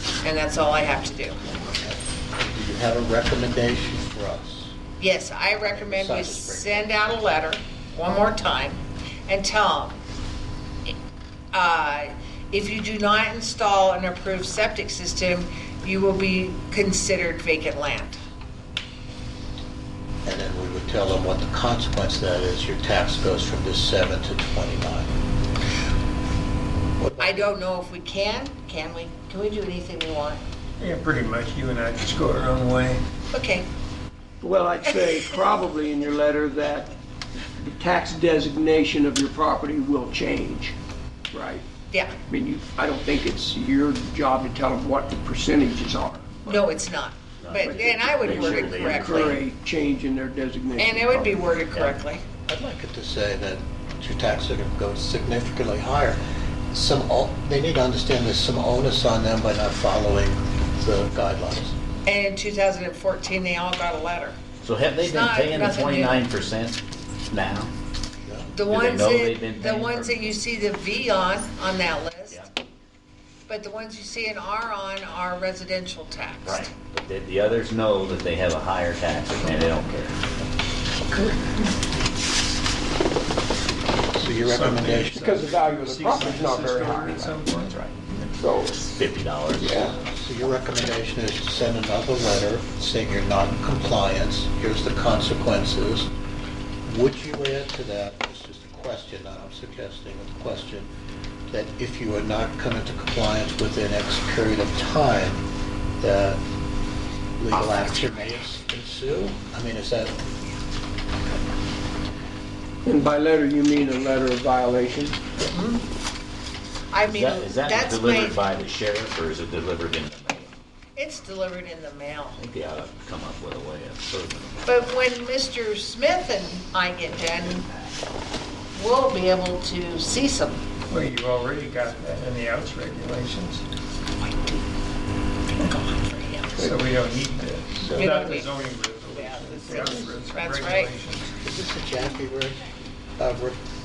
and that's all I have to do. Do you have a recommendation for us? Yes, I recommend we Besides the spring. send out a letter one more time and tell them, uh, if you do not install an approved septic system, you will be considered vacant land. And then we would tell them what the consequence of that is, your tax goes from this 7 to 29. What about- I don't know if we can, can we? Can we do anything we want? Yeah, pretty much, you and I just go our own way. Okay, Well, I'd say probably in your letter that the tax designation of your property will change, right? yeah. I mean, you, I don't think it's your job to tell them what the percentages are. No, it's not. But, and I would word it Occur correctly. a change in their designation. And it would be worded correctly. I'd like it to say that your taxes are going to go significantly higher. Some, o- they need to understand there's some onus on them by not following the guidelines. And in 2014, they all got a letter. So have they It's been not- paying the nothing new. twenty-nine percent now? The Do they ones know they've that, been the paying ones for- that you see the V on, on that list, but the ones you see an R on are residential taxed. Right. But the, the others know that they have a higher tax and they don't care. So your uh, recommendation, Because the value of the property's not very high. At some point. right. So, Fifty dollars. yeah. so your recommendation is to send another letter saying you're non-compliance, here's the consequences. Would you add to that, it's just a question, not I'm suggesting, a question, that if you are not coming to compliance within X period of time, that legal action may ensue? I mean, is that, And by letter, you mean a letter of violation? I Is mean, that, is that that's delivered my, by the sheriff or is it delivered in the mail? it's delivered in the mail. I think they ought to come up with a way of serving them. But when Mr. Smith and I get done, we'll be able to see some. Well, you've already got that in the outs regulations, so we don't need We to, don't not the need- zoning Yeah, regulations, the that's- outs regulations. that's right. is this a Jackie re- uh, re-